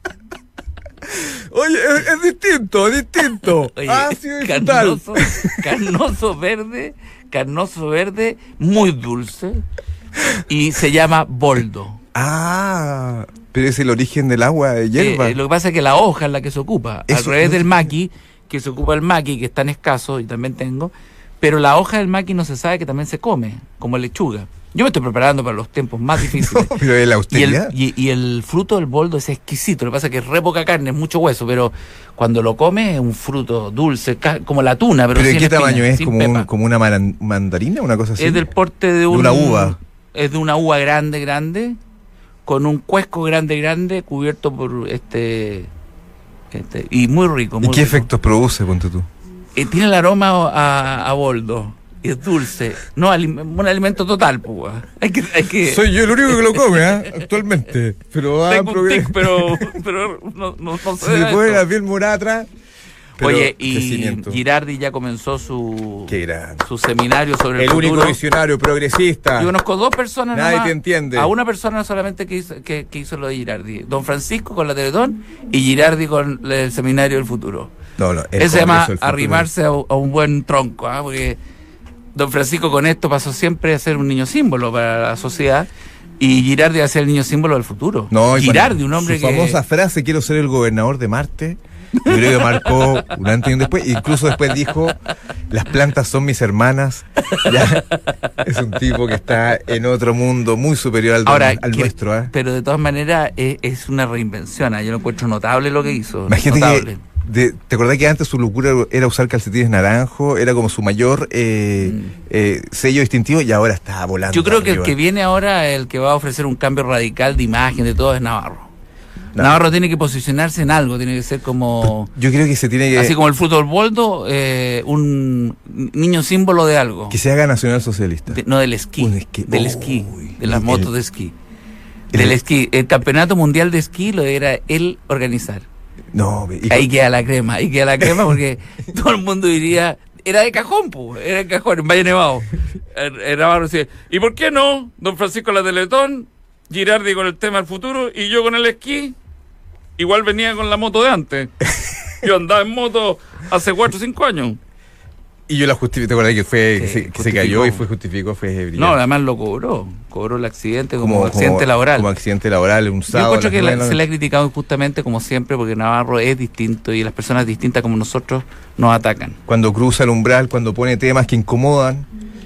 Oye, es, es distinto, es distinto. Ah, Oye, Ácido y frutal. carnoso, carnoso verde, carnoso verde, muy dulce y se llama boldo. Ah, pero es el origen del agua de hierba. Eh, eh, lo que pasa es que la hoja es la que se ocupa, al Eso- revés del maqui, que se ocupa el maqui, que es tan escaso y también tengo, pero la hoja del maqui no se sabe que también se come, como lechuga. Yo me estoy preparando para los tiempos más difíciles. No, pero es Y la el, austeridad. y- y el fruto del boldo es exquisito. Lo que pasa es que es re poca carne, es mucho hueso, pero cuando lo comes es un fruto dulce, ca- como la tuna. Pero, ¿Pero de sin qué espinas, tamaño es? sin ¿Como, un- pepa. como una maran- mandarina? ¿Una cosa así? Es del porte de, un- una uva. Es de una uva grande, grande, con un cuesco grande, grande, cubierto por este. este y muy rico. ¿Y Muy qué rico. efectos produce, ponte tú? Eh, tiene el aroma a, a boldo. Y es dulce. No, alim- un alimento total, pues. weón. Hay que, hay que, yo el único que lo come, ¿eh? Actualmente. Pero va tengo un tic, pero, pero no, no, no Se sé le de pone esto. la piel morada atrás. Pero Oye, y crecimiento. Girardi ya comenzó su, Qué grande. su seminario sobre el, El único futuro. visionario progresista. Yo conozco dos personas Ah. Nadie nomás, te entiende. A una persona solamente que hizo, que, que hizo lo de Girardi. Don Francisco con la Teletón y Girardi con la- el Seminario del Futuro. No, no, el Ese se llama Congreso del futuro. arrimarse a, a un buen tronco, ¿ah? porque Don Francisco con esto pasó siempre a ser un niño símbolo para la sociedad y Girardi va a ser el niño símbolo del futuro. No, y Girardi, cuando un hombre su que... famosa frase, quiero ser el gobernador de Marte, yo creo que marcó un antes y un después. Incluso después dijo, las plantas son mis hermanas. Ya, es un tipo que está en otro mundo muy superior al, de- Ahora, al que- nuestro. ¿eh? pero de todas maneras es, es una reinvención. ah, Yo lo encuentro notable lo que hizo. Imagínate Pues, notable. que, de- ¿te acordás que antes su locura era usar calcetines naranjos? Era como su mayor eh, eh, sello distintivo y ahora está volando. Mm. Yo creo que el arriba. que viene ahora, el que va a ofrecer un cambio radical de imagen de todo es Navarro. No. Navarro tiene que posicionarse en algo, tiene que ser como... Yo creo que se tiene que... Así como el fruto del boldo, eh, un niño símbolo de algo. Que se haga nacional socialista. De- no, del esquí. Un esquí. Del Uy, esquí. De las el- motos de esquí. el- del esquí. El campeonato mundial de esquí lo era él organizar. No, y- ahí queda la crema, ahí queda la crema porque todo el mundo diría, era de cajón, po, era de cajón, en Valle Nevado. Er- er- Navarro decía, ¿y por qué no? Don Francisco la Teletón, Girardi con el tema del futuro y yo con el esquí, igual venía con la moto de antes. Yo andaba en moto hace 4 o 5 años. Y yo la justifico, ¿te acordás que fue que Sí, se, que se justificó. cayó y fue justificó? Fue brillante. No, además lo cobró, cobró el accidente como, accidente laboral. Como accidente laboral, un Yo sábado. encuentro a las que la- nueve de la se le ha noche. criticado injustamente, como siempre, porque Navarro es distinto y las personas distintas como nosotros nos atacan. Cuando cruza el umbral, cuando pone temas que incomodan,